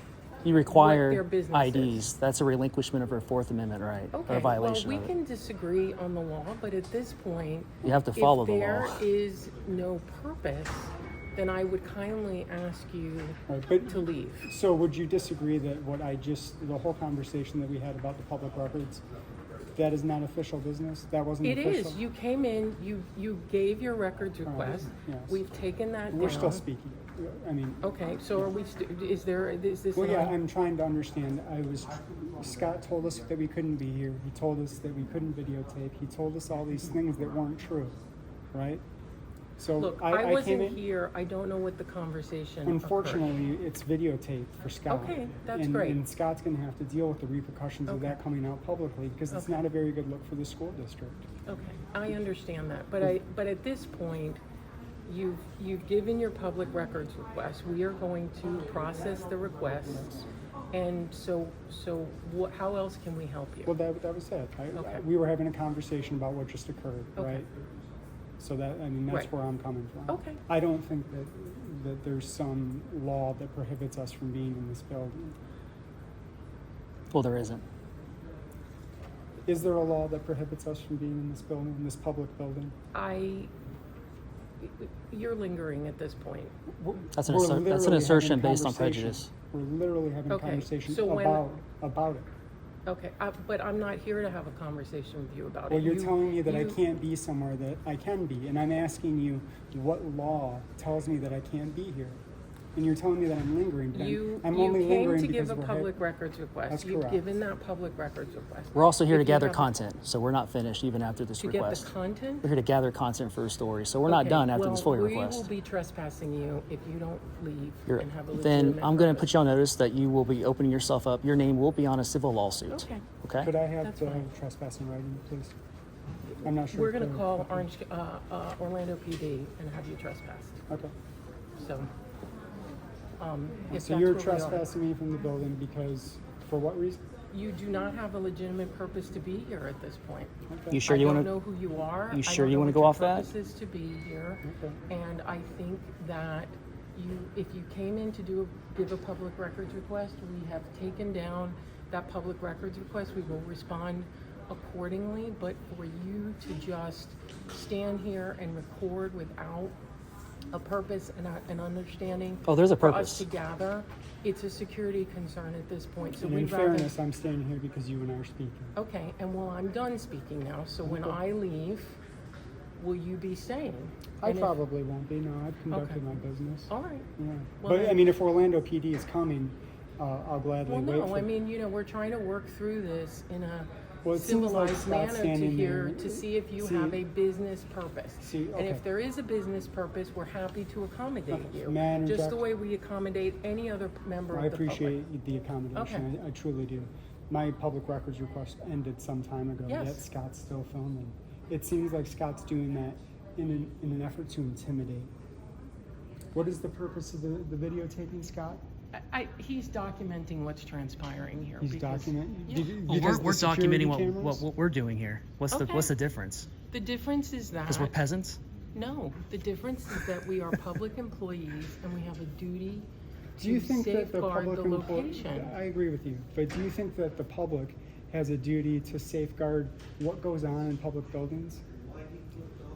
You require their business IDs. That's a relinquishment of our Fourth Amendment right, or okay. a violation Well, of we it. can disagree on the law, but at this point. You have to follow the law. If there is no purpose, then I would kindly ask you Right, but- to leave. So would you disagree that what I just, the whole conversation that we had about the public records, that is not official business? That wasn't It official? is, you came in, you, you gave your records request. yes. We've taken that down. We're still speaking. I mean, Okay, so are we, st- is there, is this? well, yeah, not- I'm trying to understand. I was, Scott told us that we couldn't be here. He told us that we couldn't videotape. He told us all these things that weren't true, right? So Look, I I, I came wasn't in, here, I don't know what the conversation occurred. unfortunately, it's videotaped for Scott. Okay, that's and- great. And Scott's gonna have to deal with the repercussions of Okay. that coming out publicly because it's Okay. not a very good look for the school district. Okay, I understand that, but I, but at this point, you've, you've given your public records request, we are going to process the request. And so, so what, how else can we help Well, you? that, that was it. I- Okay. We were having a conversation about what just occurred, Okay. right? So that, I mean, that's Right. where I'm coming from. Okay. I don't think that, that there's some law that prohibits us from being in this building. Well, there isn't. Is there a law that prohibits us from being in this building, in this public building? I, you're lingering at this point. We're- That's an we're asser- that's an literally having assertion based on conversation. prejudice. We're literally having a Okay, conversation so when- about, about it. Okay, I- but I'm not here to have a conversation with you about it. Well, you're You- telling me that I you- can't be somewhere that I can be, and I'm asking you what law tells me that I can't be here, and you're telling me that I'm lingering. But I'm- You, I'm, you only came lingering to give because a we're public hit- records request. That's You've correct. given that public records request. We're also here to If you gather have- content, so we're not finished even after this To get the request. content? We're here to gather content for a story, so we're not Okay, done after this FOIA Well, we request. will be trespassing you if you don't leave You're- and have a Then legitimate I'm going to purpose. put you on notice that you will be opening yourself up. Your name will be on a civil lawsuit. Okay. Okay? Could I have That's the fine. trespassing writing, please? I'm not sure. We're if gonna they're- call Orange, uh, uh, Orlando PD and have you trespassed, Okay. so. um, if that's So you're where we are. trespassing me from the building because for what reason? You do not have a legitimate purpose to be here at this point. Okay. You sure you I want don't know to? who you are. You I sure don't you know wanna what go your off that? purpose is to be here, Okay. and I think that you, if you came in to do, a- give a public records request, we have taken down that public records request, we will respond accordingly, but for you to just stand here and record without a purpose and a- an understanding. Oh, there's a For us purpose. to gather, it's a security concern at this point, so And in we'd rather. fairness, I'm staying here because you and I are speaking. Okay, and well, I'm done speaking now, so when I leave, will you be staying? I And if- probably won't be. No, I've conducted Okay. my business. All right. Yeah. Well, But I then- mean, if Orlando PD is coming, uh, I'll gladly Well, wait for. no, I mean, you know, we're trying to work through this in a Well, it seems like civilized Scott's manner to standing hear, there. to see if you See- have a business purpose. See, And okay. if there is a business purpose, we're happy to accommodate Okay, you. may I Just interject? the way we accommodate any other p- member I of the public. appreciate the accommodation. Okay. I, I truly do. My public records request ended some time ago, Yes. yet Scott's still filming. It seems like Scott's doing that in an, in an effort to intimidate. What is the purpose of the, the videotaping, Scott? I- I, he's documenting what's transpiring here. He's because- documenting. Yeah. Well, Oh, we're, we're documenting what, what, what we're doing here. What's the Okay. what's the difference? The difference is that. Because we're peasants. No, the difference is that we are public employees and we have a duty Do you to think that the safeguard public the emplo- location. I agree with you, but do you think that the public has a duty to safeguard what goes on in public buildings?